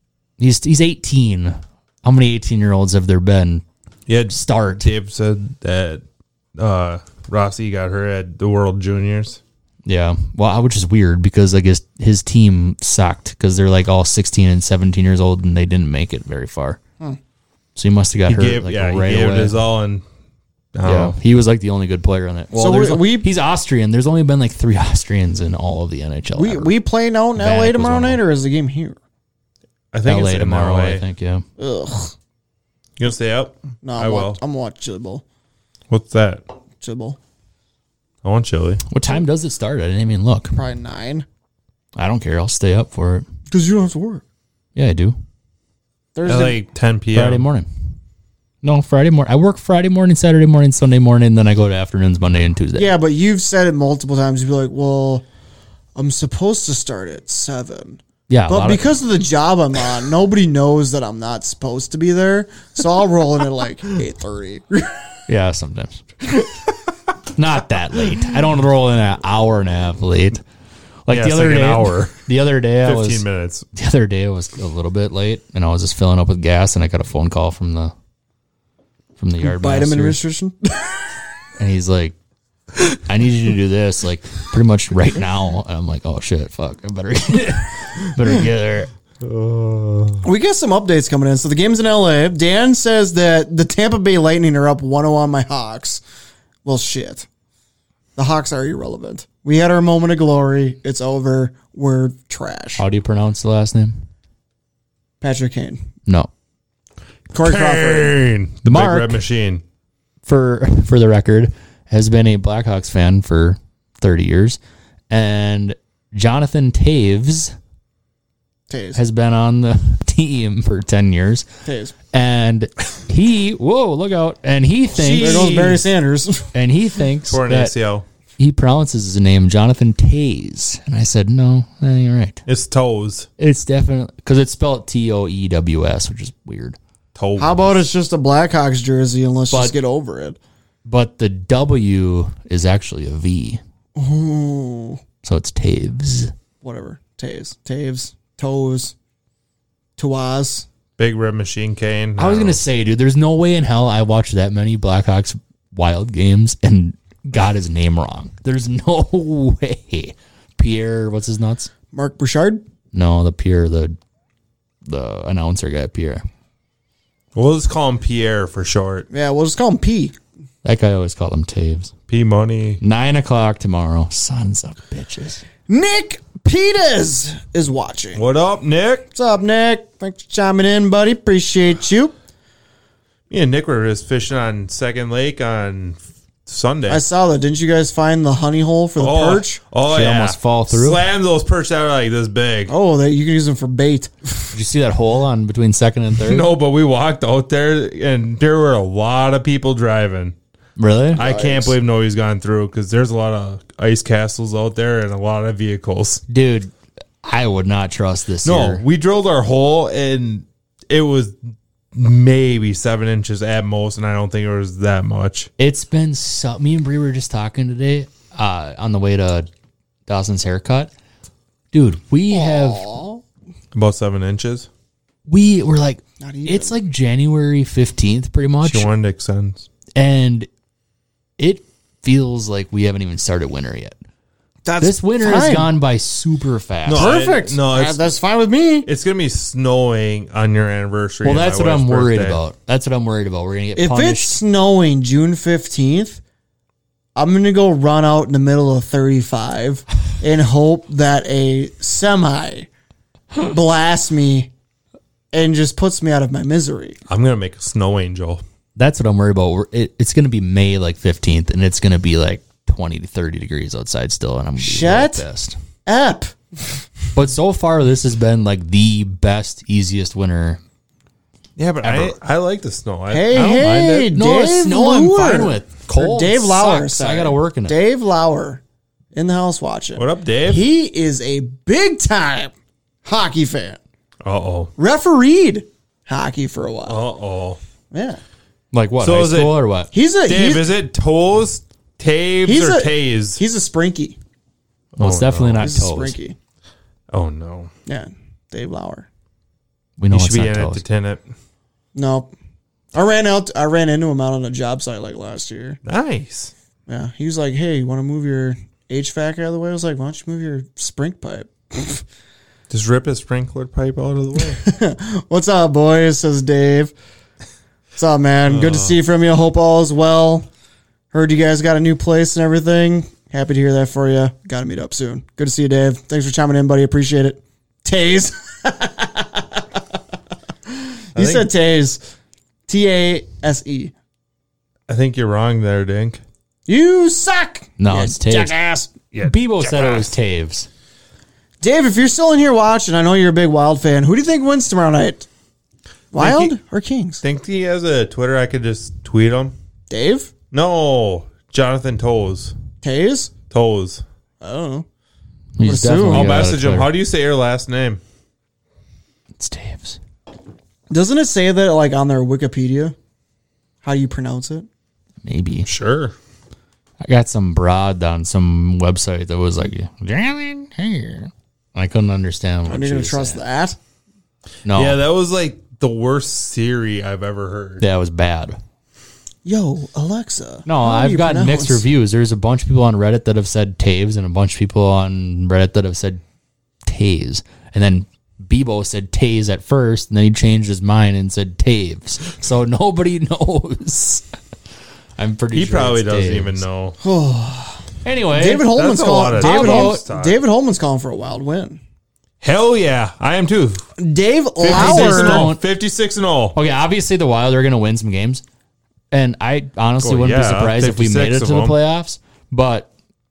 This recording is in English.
he's he's 18. How many 18 year olds have there been? Yeah, Start. Dave said that uh, Rossi got her at the World Juniors. Yeah. Well, I- which is weird because I guess his team sucked because they're like all 16 and 17 years old and they didn't make it very far. Hmm. So he must have got He hurt gave, like yeah, right he gave away. it his uh, oh. all and yeah, he was like the only good player on it. Well, So there's- we- we- he's Austrian. There's only been like three Austrians in all of the NHL. We ever. we playing out in Vanek LA was tomorrow one of night, them. or is the game here? I think LA it's in tomorrow, LA. I think. Yeah. Ugh. You gonna stay up? No, I I'm will. watch, I'm watch Chibble. What's that? Chibble. I want chili. What time does it start? I didn't even look. Probably nine. I don't care. I'll stay up for it. Because you don't have to work. Yeah, I do. At Thursday. like 10 p.m. Friday morning. No, Friday morning. I work Friday morning, Saturday morning, Sunday morning, then I go to afternoons Monday and Tuesday. Yeah, but you've said it multiple times. You'd be like, well, I'm supposed to start at seven. yeah. a But lot of- because of the job I'm on, nobody knows that I'm not supposed to be there. So I'll roll in at like 8.30. yeah, sometimes. Not that late. I don't roll in an hour and a half late. Like Yeah, the it's other like an day, hour. the other day I 15 was minutes. the other day I was a little bit late, and I was just filling up with gas, and I got a phone call from the from the yard Vitamin master. restriction. and he's like, "I need you to do this like pretty much right now." And I'm like, "Oh shit, fuck, I better better get there." We got some updates coming in. So the game's in LA. Dan says that the Tampa Bay Lightning are up 1 0 on my Hawks. Well, shit. The Hawks are irrelevant. We had our moment of glory. It's over. We're trash. How do you pronounce the last name? Patrick Kane. No, Corey Crawford. Kane, the Mark. big red machine. for for the record, has been a Blackhawks fan for 30 years, and Jonathan Taves Taze. has been on the team for 10 years, Taze. and he whoa look out, and he There thinks goes Barry Sanders. and he thinks Torn that ACL. he pronounces his name Jonathan Taves, and I said no, that ain't right. It's toes. It's definitely because it's spelled T O E W S, which is weird. Toes. How about it's just a Blackhawks jersey and let's just But- get over it? But the W is actually a V. So it's Taves. Whatever. Taves. Taves. Toes. Tuas. Big red machine Kane. I was gonna say, dude, there's no way in hell I watched that many Blackhawks wild games and got his name wrong. There's no way. Pierre, what's his nuts? Mark Bouchard. No, the Pierre, the the announcer guy, Pierre. We'll just call him Pierre for short. Yeah, we'll just call him P. That guy always called him Taves. P Money. Nine o'clock tomorrow. Sons of bitches. Nick Peters is watching. What up, Nick? What's up, Nick? Thanks for chiming in, buddy. Appreciate you. Me and Nick were just fishing on Second Lake on Sunday. I saw that. Didn't you guys find the honey hole for the oh, perch? Oh, She yeah. almost fall through. Slam those perch that are like this big. Oh, that you can use them for bait. Did you see that hole on between second and third? No, but we walked out there and there were a lot of people driving. Really? I can't believe nobody's gone through because there's a lot of ice castles out there and a lot of vehicles. Dude, I would not trust this No, year. we drilled our hole and it was maybe seven inches at most, and I don't think it was that much. It's been so. Me and Bree were just talking today uh, on the way to Dawson's haircut. Dude, we have About seven inches. we were like even. it's like January fifteenth, pretty much, She wanted to extend. and it feels like we haven't even started winter yet. That's This winter has fine. gone by super fast. No, Perfect. I- no, That- it's- that's fine with me. It's gonna be snowing on your anniversary. well, and that's my what I'm wife's worried birthday. about. That's what I'm worried about. We're gonna get If it's punished. snowing June 15th, I'm going to go run out in the middle of 35 and hope that a semi blasts me and just puts me out of my misery. I'm gonna make a snow angel. That's what I'm worried about. We're- It, it's going to be May like 15th, and it's going to be like 20 to 30 degrees outside still, and I'm gonna be Shut real pissed. Up. But so far, this has been like the best, easiest winter. Yeah, but I I like the snow. I, Hey, I don't mind hey, it. No, Dave snow I'm Lauer. fine with. Or Cold Dave Lauer. sucks. I sorry. gotta work in it. Dave Lauer in the house watching. What up, Dave? He is a big time hockey fan. Uh oh. Refereed hockey for a while. Uh oh. Yeah. Like what? So high is it- school or what? He's a Dave, he's, is it toes, taves, he's or a- tays? he's a sprinky. Well, it's definitely not He's a toes. sprinky. Oh no. Yeah. Dave Lauer. We know you it's should be not in it toes. to ten it. Nope. I ran out I ran into him out on a job site like last year. Nice. Yeah. He was like, hey, you want to move your HVAC out of the way? I was like, why don't you move your sprink pipe? Just rip his sprinkler pipe out of the way. What's up, boys? Says Dave. What's up, man? Uh. Good to see you from you. Hope all is well. Heard you guys got a new place and everything. Happy to hear that for you. Got to meet up soon. Good to see you, Dave. Thanks for chiming in, buddy. Appreciate it. Taze. you said Taze. T A S E. I think you're wrong there, Dink. You suck. No, you it's Taves. Jackass. Bebo said it was Taves. Dave, if you're still in here watching, I know you're a big Wild fan. Who do you think wins tomorrow night? Wild or Kings? Think he has a Twitter? I could just tweet him. Dave? No, Jonathan Toes. Taze? Toes. I don't know. He's assume. definitely I'll got it message him. clear. How do you say your last name? It's Taves. Doesn't it say that like on their Wikipedia? How do you pronounce it? Maybe. Sure. I got some broad on some website that was like, "Gentlemen, here. I couldn't understand what I'm not she gonna was trust saying. that. Oh. No, Yeah, that, that was like the worst Siri I've ever heard. was bad. Yo, Alexa. No, how do I've you gotten pronounce- mixed reviews. There's a bunch of people on Reddit that have said Taves and a bunch of people on Reddit that have said Taves. And then Bebo said Taves at first, and then he changed his mind and said Taves. So nobody knows. I'm pretty He sure probably it's doesn't Taves. even know. Anyway, David Holman's a lot of calling. David, David Hol- Holmes talk. David Holman's calling for a wild win. Hell yeah, I am too. Dave 56 and Lauer. all. 56 and all. Okay, obviously the Wild are going to win some games, and I honestly Well, wouldn't be yeah, surprised if we made 56 it to of the them. playoffs. But